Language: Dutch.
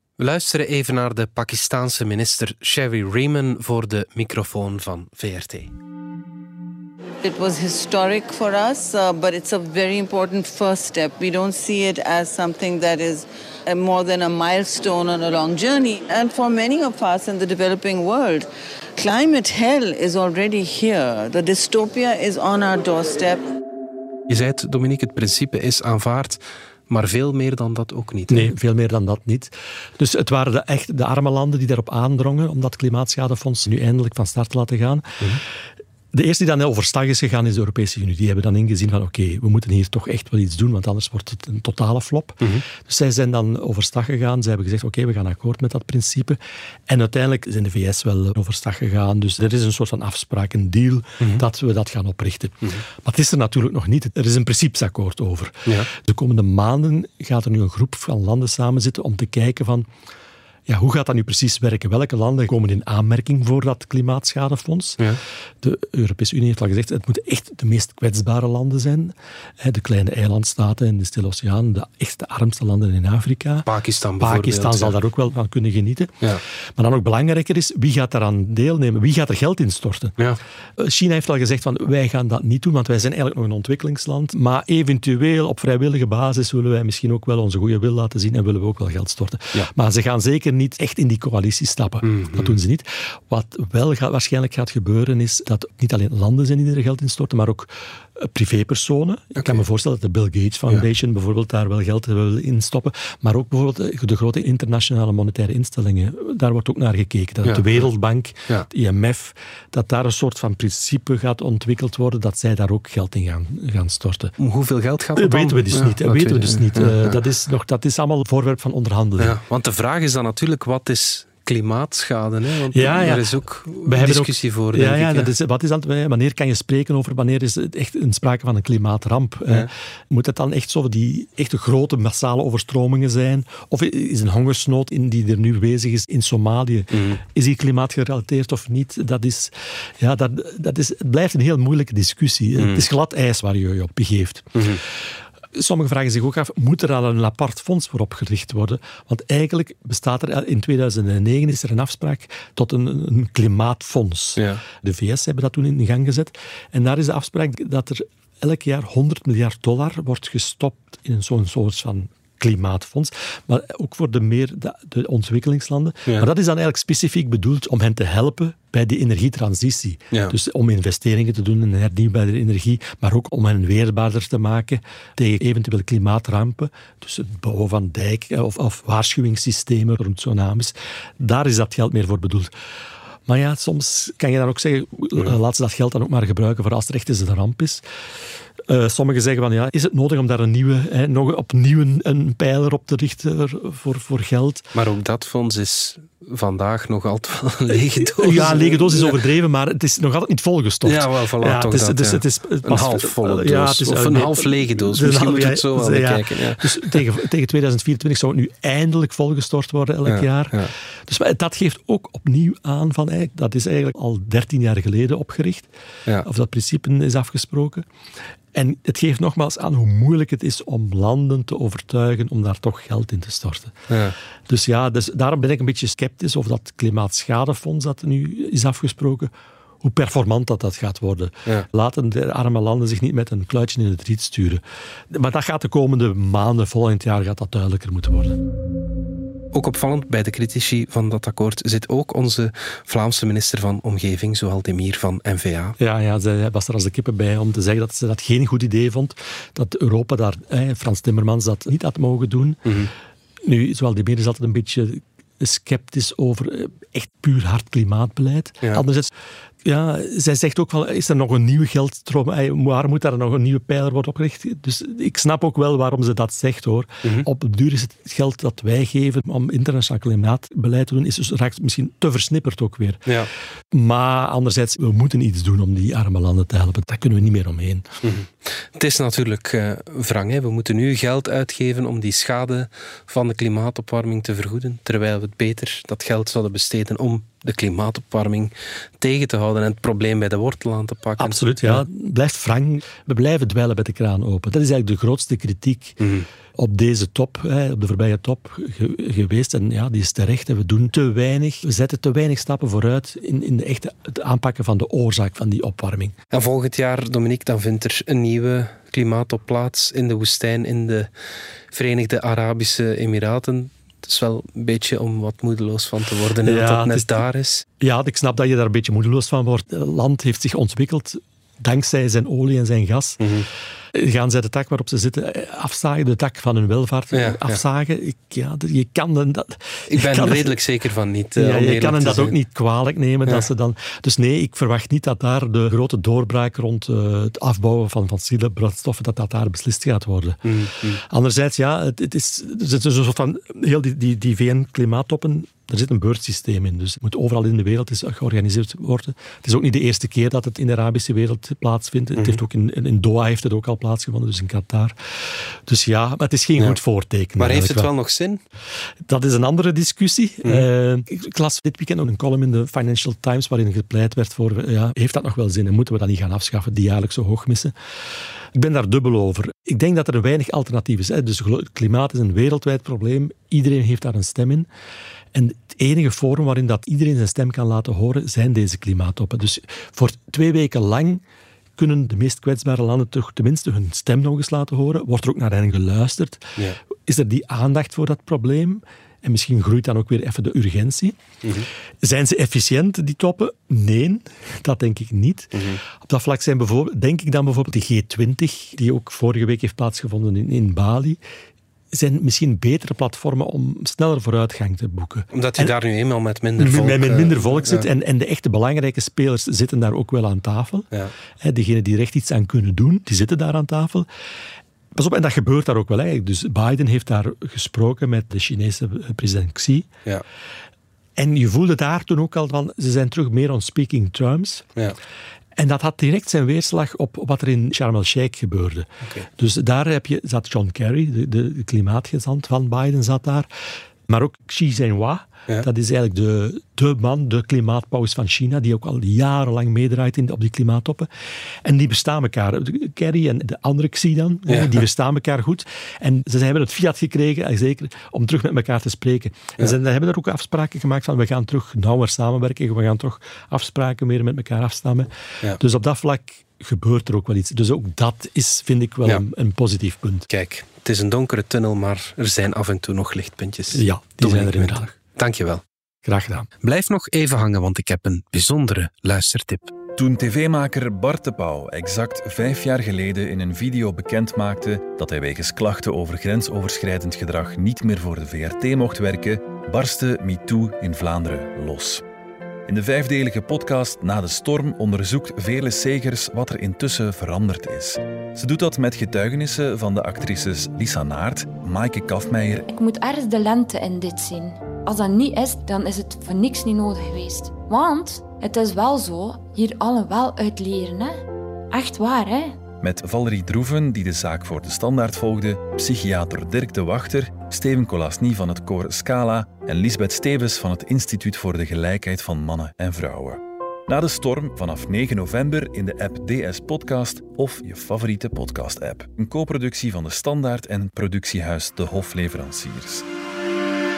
We luisteren even naar de Pakistaanse minister Sherry Rehman voor de microfoon van VRT. It was historic for us, uh, but it's a very important first step. We don't see it as something that is uh, more than a milestone on a long journey. And for many of us in the developing world, climate hell is already here. The dystopia is on our doorstep. Je zei het, Dominique, het principe is aanvaard. Maar veel meer dan dat ook niet. Nee, veel meer dan dat niet. Dus het waren de, echt de arme landen die daarop aandrongen om dat klimaatschadefonds nu eindelijk van start te laten gaan. Mhm. De eerste die dan overstag is gegaan is de Europese Unie. Die hebben dan ingezien van oké, we moeten hier toch echt wel iets doen, want anders wordt het een totale flop. Mhm. Dus zij zijn dan overstag gegaan. Ze hebben gezegd oké, we gaan akkoord met dat principe. En uiteindelijk zijn de VS wel overstag gegaan. Dus er is een soort van afspraak, een deal, mhm. dat we dat gaan oprichten. Mhm. Maar het is er natuurlijk nog niet. Er is een principesakkoord over. Ja. De komende maanden gaat er nu een groep van landen samenzitten om te kijken van ja, hoe gaat dat nu precies werken? Welke landen komen in aanmerking voor dat klimaatschadefonds? Ja. De Europese Unie heeft al gezegd, het moeten echt de meest kwetsbare landen zijn. De kleine eilandstaten in de Stille Oceaan, de echt de armste landen in Afrika. Pakistan Pakistan zal daar ook wel van kunnen genieten. Ja. Maar dan ook belangrijker is, wie gaat daaraan deelnemen? Wie gaat er geld instorten? Ja. Eh, China heeft al gezegd, van, wij gaan dat niet doen, want wij zijn eigenlijk nog een ontwikkelingsland. Maar eventueel, op vrijwillige basis, willen wij misschien ook wel onze goede wil laten zien en willen we ook wel geld storten. Maar ze gaan zeker niet echt in die coalitie stappen. Mhm. Dat doen ze niet. Wat wel waarschijnlijk gaat gebeuren is dat niet alleen landen zijn die er geld in storten, maar ook eh, privépersonen. Ik kan me voorstellen dat de Bill Gates Foundation bijvoorbeeld daar wel geld wil in stoppen. Maar ook bijvoorbeeld eh, de grote internationale monetaire instellingen. Daar wordt ook naar gekeken. Dat de Wereldbank, het IMF, dat daar een soort van principe gaat ontwikkeld worden dat zij daar ook geld in gaan, gaan storten. Hoeveel geld gaat dat dan? Weten we dus niet. weten we dus niet. Eh, dat, is nog, dat is allemaal voorwerp van onderhandeling. want de vraag is dan natuurlijk, wat is klimaatschade. Hè? Want ja, ja. is ook We discussie voor. Ja, ja, Dat is, wat is dat, wanneer kan je spreken over wanneer is het echt een sprake van een klimaatramp? Moet het dan echt zo die echte grote massale overstromingen zijn? Of is een hongersnood in, die er nu bezig is in Somalië? Mhm. Is die klimaatgerelateerd of niet? Dat is, ja, dat, dat is, het blijft een heel moeilijke discussie. Mhm. Het is glad ijs waar je je op begeeft. Mhm. Sommigen vragen zich ook af, moet er al een apart fonds voor opgericht worden? Want eigenlijk bestaat er, in 2009 is er een afspraak tot een, een klimaatfonds. Ja. De VS hebben dat toen in gang gezet. En daar is de afspraak dat er elk jaar 100 miljard dollar wordt gestopt in zo'n soort van klimaatfonds, maar ook voor de meer de, ontwikkelingslanden. Maar dat is dan eigenlijk specifiek bedoeld om hen te helpen bij die energietransitie. Dus om investeringen te doen in hernieuwbare energie, maar ook om hen weerbaarder te maken tegen eventuele klimaatrampen. Dus het bouwen van dijken of, of waarschuwingssystemen rond tsunamis. Daar is dat geld meer voor bedoeld. Maar ja, soms kan je dan ook zeggen, laat ze dat geld dan ook maar gebruiken voor als er echt eens een ramp is. Uh, sommigen zeggen van ja, is het nodig om daar een nieuwe, hè, nog opnieuw een, een pijler op te richten voor, voor geld? Maar ook dat fonds is vandaag nog altijd wel een lege doos. Ja, een lege doos is overdreven, maar het is nog altijd niet volgestopt. Ja, wel, voilà, ja, toch het is, dat, dus, het is een half volle doos, ja, het is, of een half lege doos. Misschien moet je het zo wel bekijken. Ja. Dus tegen, tegen 2024 zou het nu eindelijk volgestort worden elk jaar. Dus dat geeft ook opnieuw aan van, dat is eigenlijk al 13 jaar geleden opgericht. Of dat principe is afgesproken. En het geeft nogmaals aan hoe moeilijk het is om landen te overtuigen om daar toch geld in te storten. Ja. Dus ja, dus daarom ben ik een beetje sceptisch of dat klimaatschadefonds dat nu is afgesproken, hoe performant dat, dat gaat worden. Laten de arme landen zich niet met een kluitje in het riet sturen. Maar dat gaat de komende maanden, volgend jaar, gaat dat duidelijker moeten worden. Ook opvallend bij de critici van dat akkoord zit ook onze Vlaamse minister van Omgeving, Zoal Demir van NVA. Ja, ja, zij was er als de kippen bij om te zeggen dat ze dat geen goed idee vond. Dat Europa daar, eh, Frans Timmermans, dat niet had mogen doen. Nu, Zoal Demir is altijd een beetje sceptisch over eh, echt puur hard klimaatbeleid. Ja. Anderzijds, ja, zij zegt ook wel, is er nog een nieuwe geldstroom? Waar moet daar nog een nieuwe pijler worden opgericht? Dus ik snap ook wel waarom ze dat zegt, hoor. Op de duur is het geld dat wij geven om internationaal klimaatbeleid te doen, is dus raakt misschien te versnipperd ook weer. Ja. Maar anderzijds, we moeten iets doen om die arme landen te helpen. Daar kunnen we niet meer omheen. Het is natuurlijk eh, wrang. Hè. We moeten nu geld uitgeven om die schade van de klimaatopwarming te vergoeden, terwijl we het beter dat geld zouden besteden om de klimaatopwarming tegen te houden en het probleem bij de wortel aan te pakken. Absoluut, ja. Blijft wrang. We blijven dweilen met de kraan open. Dat is eigenlijk de grootste kritiek op deze top, hè, op de voorbije top ge- geweest. En ja, die is terecht. En we doen te weinig. We zetten te weinig stappen vooruit in, in de echte, het aanpakken van de oorzaak van die opwarming. En volgend jaar, Dominique, dan vindt er een nieuwe klimaattop plaats in de woestijn in de Verenigde Arabische Emiraten. Het is wel een beetje om wat moedeloos van te worden Ja, dat het net is- daar is. Ja, ik snap dat je daar een beetje moedeloos van wordt. Het land heeft zich ontwikkeld dankzij zijn olie en zijn gas. Mhm. Gaan zij de tak waarop ze zitten eh, afzagen, de tak van hun welvaart Ja, ja. afzagen? Ik, ja, je kan hen dat... Ik ben er het- redelijk zeker van niet. eh, Ja, je kan hen dat ook niet kwalijk nemen. Dat ze dan, dus nee, ik verwacht niet dat daar de grote doorbraak rond eh, het afbouwen van fossiele brandstoffen, dat dat daar beslist gaat worden. Mm, Anderzijds, ja, het, het is, het is een soort van, heel die, die, die VN-klimaattoppen, er zit een beurtsysteem in. Dus het moet overal in de wereld is georganiseerd worden. Het is ook niet de eerste keer dat het in de Arabische wereld plaatsvindt. Mhm. Het heeft ook in, in Doha heeft het ook al plaatsgevonden, dus in Qatar. Dus ja, maar het is geen goed voorteken. Maar heeft het wel nog zin? dat is een andere discussie. Mhm. Eh, ik, ik las dit weekend nog een column in de Financial Times waarin gepleit werd voor, ja, heeft dat nog wel zin en moeten we dat niet gaan afschaffen, die jaarlijkse hoogmissen? Ik ben daar dubbel over. Ik denk dat er weinig alternatief is. Hè. Dus klimaat is een wereldwijd probleem. Iedereen heeft daar een stem in. En het enige forum waarin dat iedereen zijn stem kan laten horen, zijn deze klimaattoppen. Dus voor twee weken lang kunnen de meest kwetsbare landen toch tenminste hun stem nog eens laten horen. Wordt er ook naar hen geluisterd? Ja. Is er die aandacht voor dat probleem? En misschien groeit dan ook weer even de urgentie. Zijn ze efficiënt, die toppen? Nee, dat denk ik niet. Op dat vlak zijn bijvoorbeeld, denk ik dan bijvoorbeeld die G20, die ook vorige week heeft plaatsgevonden in, in Bali, zijn misschien betere platformen om sneller vooruitgang te boeken. Omdat je En- daar nu eenmaal met minder volk... met, met eh, minder volk zit. ja. En, en de echte belangrijke spelers zitten daar ook wel aan tafel. Ja. Degenen die er echt iets aan kunnen doen, die zitten daar aan tafel. Pas op, en dat gebeurt daar ook wel. Hè. Dus Biden heeft daar gesproken met de Chinese president Xi. Ja. En je voelde daar toen ook al van, ze zijn terug meer on speaking terms. Ja. En dat had direct zijn weerslag op wat er in Sharm el-Sheikh gebeurde. Dus daar heb je, zat John Kerry, de, de, de klimaatgezant van Biden, zat daar. Maar ook Xi Jinping, Ja. dat is eigenlijk de, de man, de klimaatpaus van China, die ook al jarenlang meedraait in, op die klimaattoppen. En die bestaan elkaar. Kerry en de andere Xi dan, Ja. die bestaan elkaar goed. En ze hebben het fiat gekregen, eh, zeker, om terug met elkaar te spreken. En ze hebben er ook afspraken gemaakt van, we gaan terug nauwer samenwerken, we gaan toch afspraken meer met elkaar afstammen. Dus op dat vlak gebeurt er ook wel iets. Dus ook dat is, vind ik, wel een, een positief punt. Kijk, het is een donkere tunnel, maar er zijn af en toe nog lichtpuntjes. Ja, die zijn er inderdaad. Winter, Dank je wel. Graag gedaan. Blijf nog even hangen, want ik heb een bijzondere luistertip. Toen tv-maker Bart de Pauw exact vijf jaar geleden in een video bekendmaakte dat hij wegens klachten over grensoverschrijdend gedrag niet meer voor de VRT mocht werken, barstte MeToo in Vlaanderen los. In de vijfdelige podcast Na de Storm onderzoekt Vele Segers wat er intussen veranderd is. Ze doet dat met getuigenissen van de actrices Lisa Naert, Maaike Kafmeijer Ik moet ergens de lente in dit zien. Als dat niet is, dan is het voor niks niet nodig geweest. Want het is wel zo, hier allen wel uit leren, hè. Echt waar, hè. Met Valerie Droeven, die de zaak voor de standaard volgde, psychiater Dirk de Wachter, Steven Colasny van het koor Scala en Lisbeth Stevens van het Instituut voor de Gelijkheid van Mannen en Vrouwen. Na de storm vanaf 9 november in de app DS Podcast of je favoriete podcast-app. Een co-productie van de Standaard en productiehuis De Hofleveranciers.